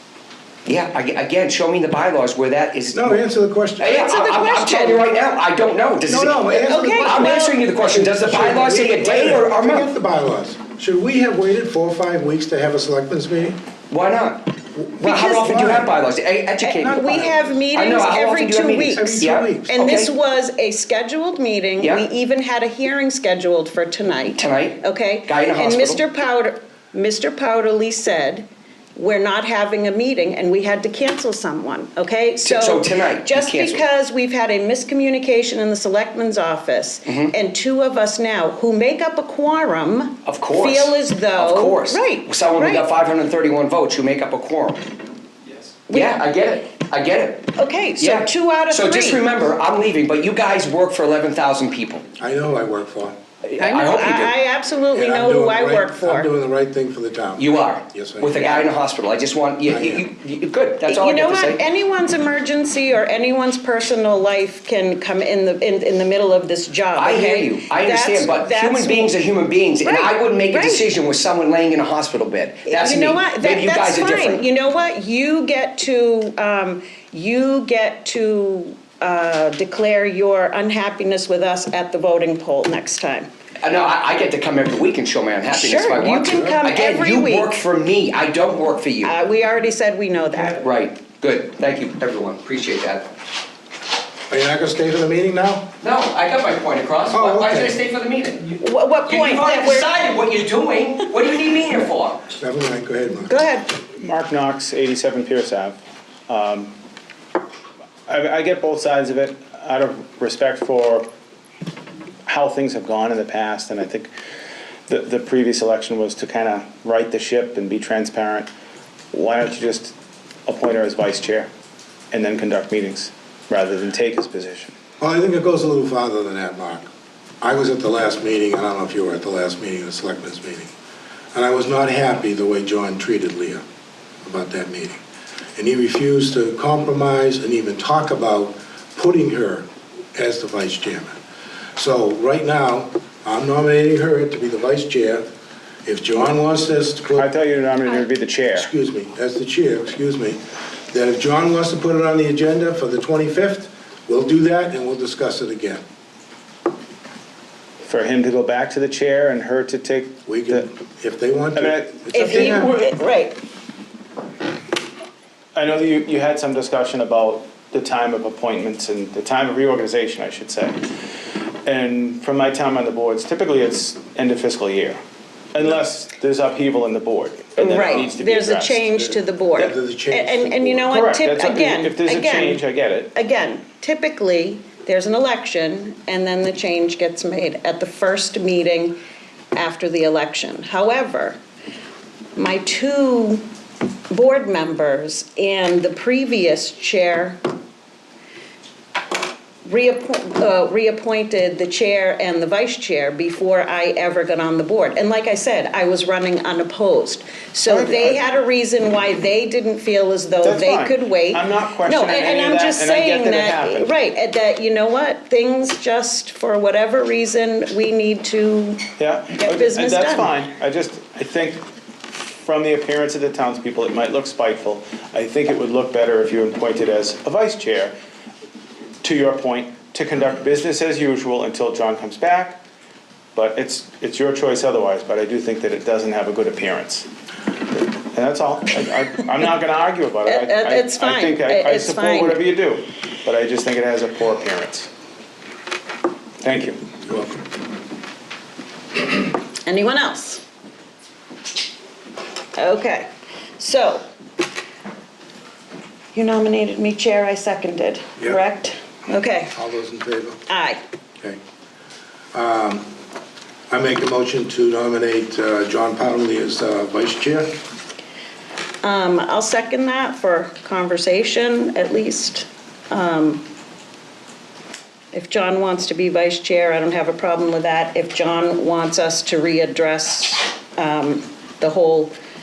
Yeah, ag- again, show me the bylaws where that is. No, answer the question. Yeah, Answer the I'm- I'm- I'm telling you right now, I don't know. Does No, it- no, answer the Okay, question. I'm answering you the question. Does the bylaws say a day or or a Forget the month? bylaws. Should we have waited four or five weeks to have a selectmen's meeting? Why not? Well, how Because- Uh, often do you have bylaws? E- Educate me. We have I know, meetings how often every do you have two meetings? weeks. Yeah, Every two weeks. And this okay. was a scheduled meeting. Yeah. We even had a hearing scheduled for tonight. Tonight. Okay? Guy in a hospital. And Mr. Powder, Mr. Powderly said, we're not having a meeting, and we had to cancel someone, okay? so tonight, you Just canceled. because we've had a miscommunication in the selectman's office, Mm-hmm. and two of us now, who make up a quorum. Of course. Feel as though. Of course. Right. Someone who right. got 531 votes, you make up a quorum. Yeah, I get it. I get it. Okay, so Yeah. two out of three. So just remember, I'm leaving, but you guys work for 11,000 people. I know who I work for. I know- hope you do. I absolutely And I'm know who doing the I right- work I'm for. doing the right thing for the town. You are. Yes, I With a am. guy in a hospital. I just want, you, I you, am. you- good, that's all I You know got to what, say. anyone's emergency or anyone's personal life can come in the, in, in the middle of this job. I hear okay? you. I understand, That's- but human that's- beings are human beings, and I Right, wouldn't make a right. decision with someone laying in a hospital bed. That's You me. know what, Maybe that, you that's guys are fine, you different. know what, you get to, um, you get to, uh, declare your unhappiness with us at the voting poll next time. Uh, No, I, I get to come every week and show my unhappiness if Sure, I you want to. can come every Again, week. you work for me, I don't work for you. Uh, we already said we know that. Right, good, thank you, everyone, appreciate that. Are you not gonna stay for the meeting now? No, I got my point across, Oh, why, why should I okay. stay for the meeting? What, what You- point You've that already we're, decided what you're doing, what do you need me here for? Never mind, go ahead, Mark. go ahead. Mark Knox, 87 Pierce Ave. Um, I I get both sides of it out of respect for how things have gone in the past, and I think the the previous election was to kind of right the ship and be transparent. Why don't you just appoint her as vice chair and then conduct meetings, rather than take his position? Well, I think it goes a little farther than that, Mark. I was at the last meeting, I don't know if you were at the last meeting, the selectmen's meeting, and I was not happy the way John treated Leah about that meeting. And he refused to compromise and even talk about putting her as the vice chairman. So right now, I'm nominating her to be the vice chair. If John wants this to put I thought you nominated her to be the chair. excuse me, as the chair, excuse me, that if John wants to put it on the agenda for the 25th, we'll do that and we'll discuss it again. For him to go back to the chair and her to take We can, the... if they want I mean, to. I- it's up If to you, them. were- right, I know that you, you had some discussion about the time of appointments and the time of reorganization, I should say. And from my time on the boards, typically it's end of fiscal year, unless there's upheaval in the board and then it right, needs to be there's a addressed. change to the board. Yeah, there's a And- change to And, the and you know board. what, Correct, tip, that's, if- again, if there's a change, I again, get it. again, typically, there's an election, and then the change gets made at the first meeting after the election. However, my two board members and the previous chair reappoint- uh, reappointed the chair and the vice chair before I ever got on the board. And like I said, I was running unopposed. So they had a reason why they didn't feel as though That's they fine. could wait. I'm not questioning No, and- any of I'm that, just and I get saying that it happened. Right, and that, you know what, things just, for whatever reason, we need to, Yeah. Get okay, business done. That's fine. I just, I think from the appearance of the townspeople, it might look spiteful. I think it would look better if you were appointed as a vice chair, to your point, to conduct business as usual until John comes back. But it's, it's your choice otherwise, but I do think that it doesn't have a good appearance. And that's all. I, I- I'm not gonna argue about it. I- It- I- it's I think fine. I- I It's support fine. whatever you do, but I just think it has a poor appearance. Thank you. You're welcome. anyone else? Okay, so, you nominated me chair, I seconded, Yeah. correct? Okay, All those in favor? aye. Okay. Um, I make a motion to nominate uh, John Powderly as uh, vice chair. Um, I'll second that for conversation, at least. Um, If John wants to be vice chair, I don't have a problem with that. If John wants us to readdress um, the whole